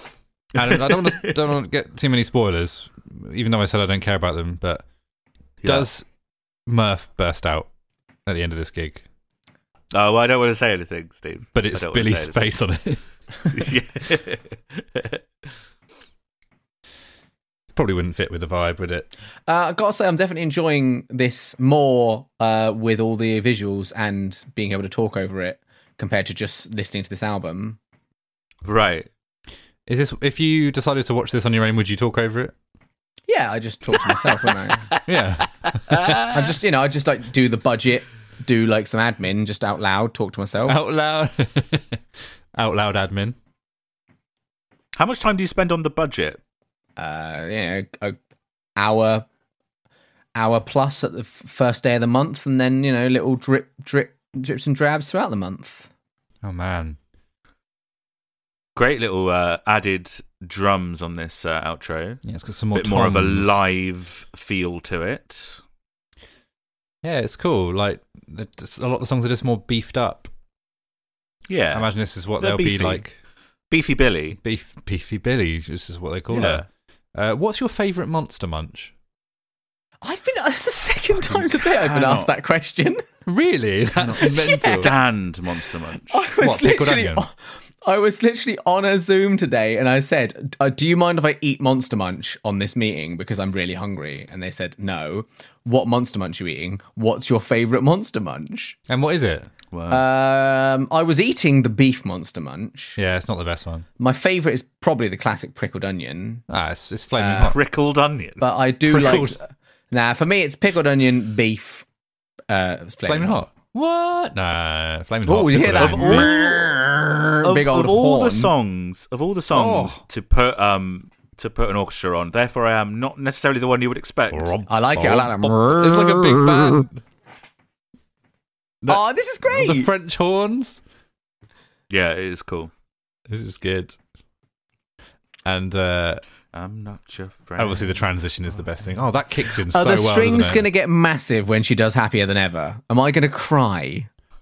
Adam, I don't want to don't want to get too many spoilers, even though I said I don't care about them. But does Murph burst out at the end of this gig? Oh, well, I don't want to say anything, Steve. But I it's don't want to Billy's say anything. face on it. Yeah. Probably wouldn't fit with the vibe, would it? Uh, I gotta say, I'm definitely enjoying this more uh, with all the visuals and being able to talk over it compared to just listening to this album. right. Is this if you decided to watch this on your own, would you talk over it? Yeah, I just talk to myself, wouldn't I? Yeah. I just, you know, I just like do the budget, do like some admin, just out loud, talk to myself. Out loud. Out loud admin. How much time do you spend on the budget? Uh, you know, a hour, hour plus at the f- first day of the month, and then you know, little drip, drip, drips and drabs throughout the month. Oh man. Great little uh, added drums on this uh, outro. Yeah, it's got A some more bit more of a toms. live feel to it. Yeah, it's cool. Like the- just- a lot of the songs are just more beefed up. I Yeah. imagine this is what They're they'll beefy. be like. Beefy Billy. Beef, beefy Billy. This is what they call Yeah. it. Uh, what's your favourite monster munch? I've been. It's the second time Fucking today I've been asked cannot. that question. Really? That's mental. Stand Monster Munch. I was What, pickled literally, onion? I was literally on a Zoom today, and I said, uh, "Do you mind if I eat Monster Munch on this meeting because I'm really hungry?" And they said, "No." What Monster Munch are you eating? What's your favorite Monster Munch? And what is it? Wow. Um, I was eating the beef Monster Munch. Yeah, it's not the best one. My favorite is probably the classic prickled onion, Ah, it's, it's flaming Uh, hot. Prickled onion. but I do Prickled. like. Nah, for me, it's pickled onion, beef, uh, Flaming hot. What? Nah, flaming hot. Oh, you hear that? People don't. of, Big old of all horn. the songs of all the songs Oh. to put um to put an orchestra on therefore i am not necessarily the one you would expect I like it. I like that. It's like a big band. Oh, this is great. The French horns. yeah it is cool This is good. And uh, i'm not your friend obviously, the transition is the best thing. Oh, that kicks in Oh, so the well. string's doesn't it? gonna get massive when she does happier than ever. Am I gonna cry?